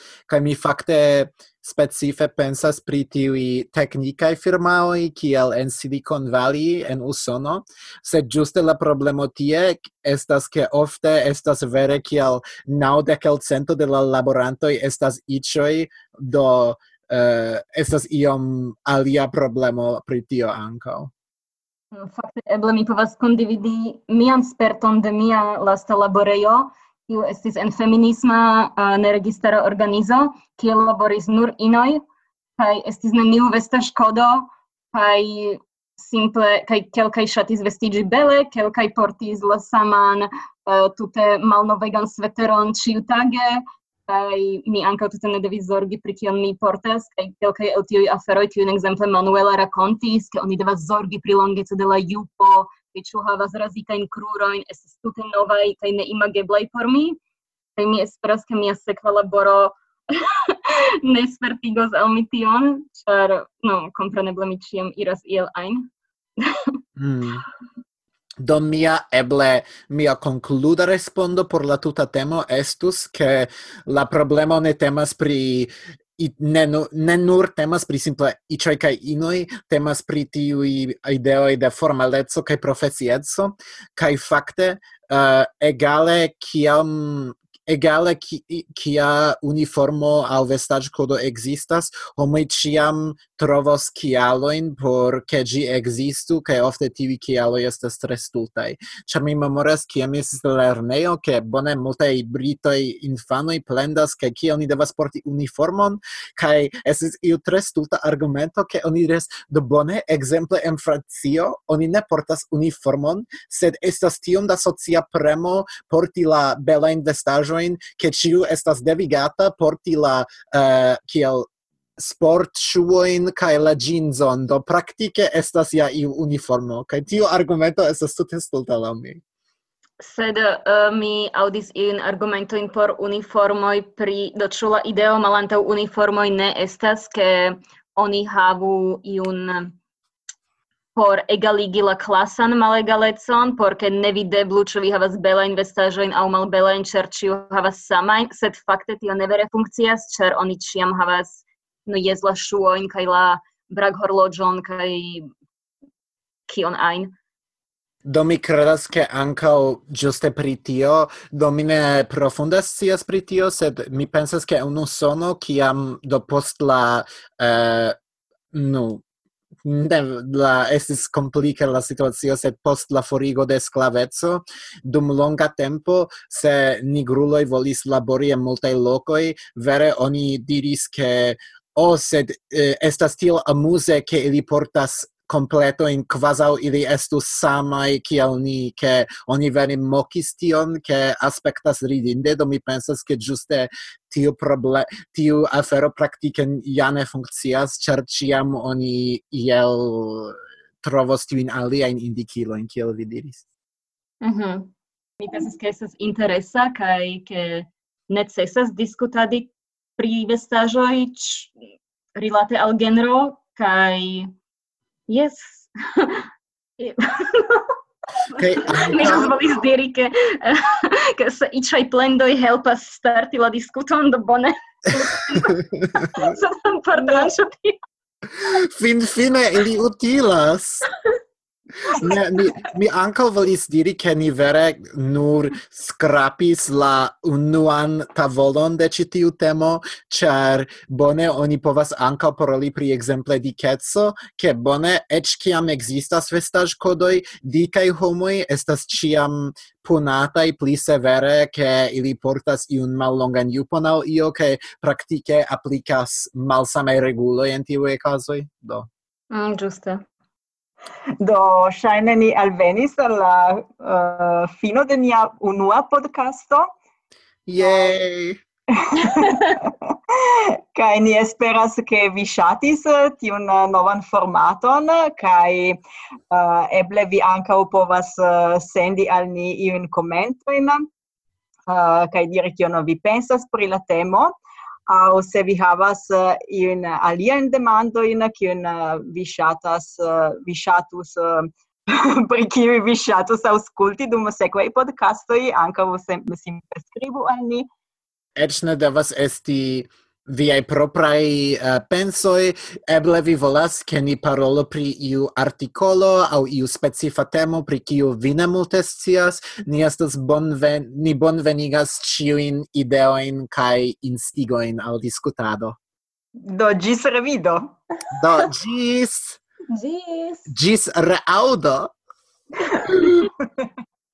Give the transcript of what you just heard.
kaj mi fakte specife pensas pri tiuj teknikaj firmaoj kiel en Silicon Valley en Usono. Se ĝuste la problemo tie estas ke ofte estas vere kiel naŭdek el cento de la laborantoj estas iĉoj do uh, estas iom alia problemo pri tio ankaŭ. Fakte, eble mi povas kondividi mian sperton de mia lasta laborejo, kiu estis en feminisma uh, neregistara organizo, kiel laboris nur inoj, kaj estis neniu vesta ŝkodo, kaj simple kaj kelkaj ŝatis vestiĝi bele, kelkaj portis la saman uh, tute malnovegan sveteron ĉiutage, kai mi ankaŭ tute ne devis zorgi pri kion mi portas kaj kelkaj el tiuj aferoj kiujn ekzemple Manuela rakontis ke oni devas zorgi pri longeco de la jupo kaj ĉu havas razitajn krurojn estas tute novaj kaj neimageblaj por mi kaj mi esperas ke mia sekva laboro ne spertigos al mi tion ĉar no kompreneble mi ĉiam iras iel ajn mm. Do mia eble mia concluda respondo por la tuta temo estus che la problema ne temas pri i ne, ne nur temas pri simple iĉoj kai inoi temas pri tiuj ideo de formalezzo kai profesieco kai fakte uh, eh, egale kiam egale kia uniformo al vestaj kodo existas homo ciam trovos kialoin por ke gi existu kaj ofte tivi kialo estas tre stultaj. Ĉar mi memoras kiam estis lernejo ke bone multaj britoj infanoj plendas ke kiel oni devas porti uniformon kaj estis iu tre stulta argumento ke oni diras do bone ekzemple en Francio oni ne portas uniformon sed estas tiom da socia premo porti la belajn vestaĵojn aĵojn ke ciu estas devigata porti la uh, kiel sport shuoin kai la jeanson. Do praktike estas ja iu uniformo kai tiu argumento estas tute stulta la mi. Sed uh, mi audis in argumentojn por uniformoi pri do ĉu la ideo malanta uniformoi ne estas ke oni havu iun por egaligi la klasan malegalecon, por ke nevideblu čo vi havas belajn vestaĵojn aŭ malbelajn, ĉar ĉiu havas samajn, sed fakte tio ne vere funkcias, ĉar oni ĉiam havas no jes la ŝuojn kaj la braghorloĝon kaj kion ajn. Do mi credas che anche giuste pritio, do mi ne sias pritio, sed mi pensas che unu sono, chiam do post la, eh, nu, ne la estis complica la situazio sed post la forigo de sclavezzo dum longa tempo se nigruloi volis labori en multaj lokoj vere oni diris ke o sed eh, estas tiel amuse ke ili portas completo in quasau ili estus samai kiel ni che oni vere mocis tion che aspectas ridinde do mi pensas che giuste tiu problem tiu afero praktike ja ne funkcias ĉar ĉiam oni iel trovos tiujn aliajn indikilojn kiel vi diris mhm mm -hmm. mi pensas ke estas interesa kaj ke necesas diskutadi pri vestaĵoj rilate al genro kaj Yes. Okay, mi ĵus volis diri ke ke se iĉaj plendoj helpas starti la diskuton do bone. Sed pardon ĉu Fin fine, ili utilas mi, mi, mi ankaŭ volis diri, ke ni vere nur scrapis la unuan tavolon de ĉi tiu temo, char bone oni povas ankaŭ paroli pri ekzemple dikeco, ke bone eĉ kiam ekzistas di dikaj homoi estas ĉiam punatai pli severe che ili portas iun mallongan jupon al io che praktike applicas malsame reguloi en tiuj casoi? Do. Mm, giusto Do, shaine ni alvenis al la uh, fino de nia unua podcasto. Yay! kai ni esperas che vi shatis eh, tiun eh, novan formaton kai uh, eble vi anca povas uh, sendi al ni iun commentoin uh, kai dire kion vi pensas pri la temo au se vi havas eh, uh, iun eh, alian demandoin, kiun uh, vi shatas, uh, vi shatus, uh, pri kiui vi shatus ausculti dum sequei podcastoi, anca vos sempre scribu al ni. Ecne devas esti viai proprai uh, eh, pensoi, eble vi volas che ni parolo pri iu articolo au iu specifa temo pri kiu vi ne multe scias, ni estas bonven ni bonvenigas ciuin ideoin kai instigoin al discutado. Do gis revido. Do gis. gis. Gis reaudo.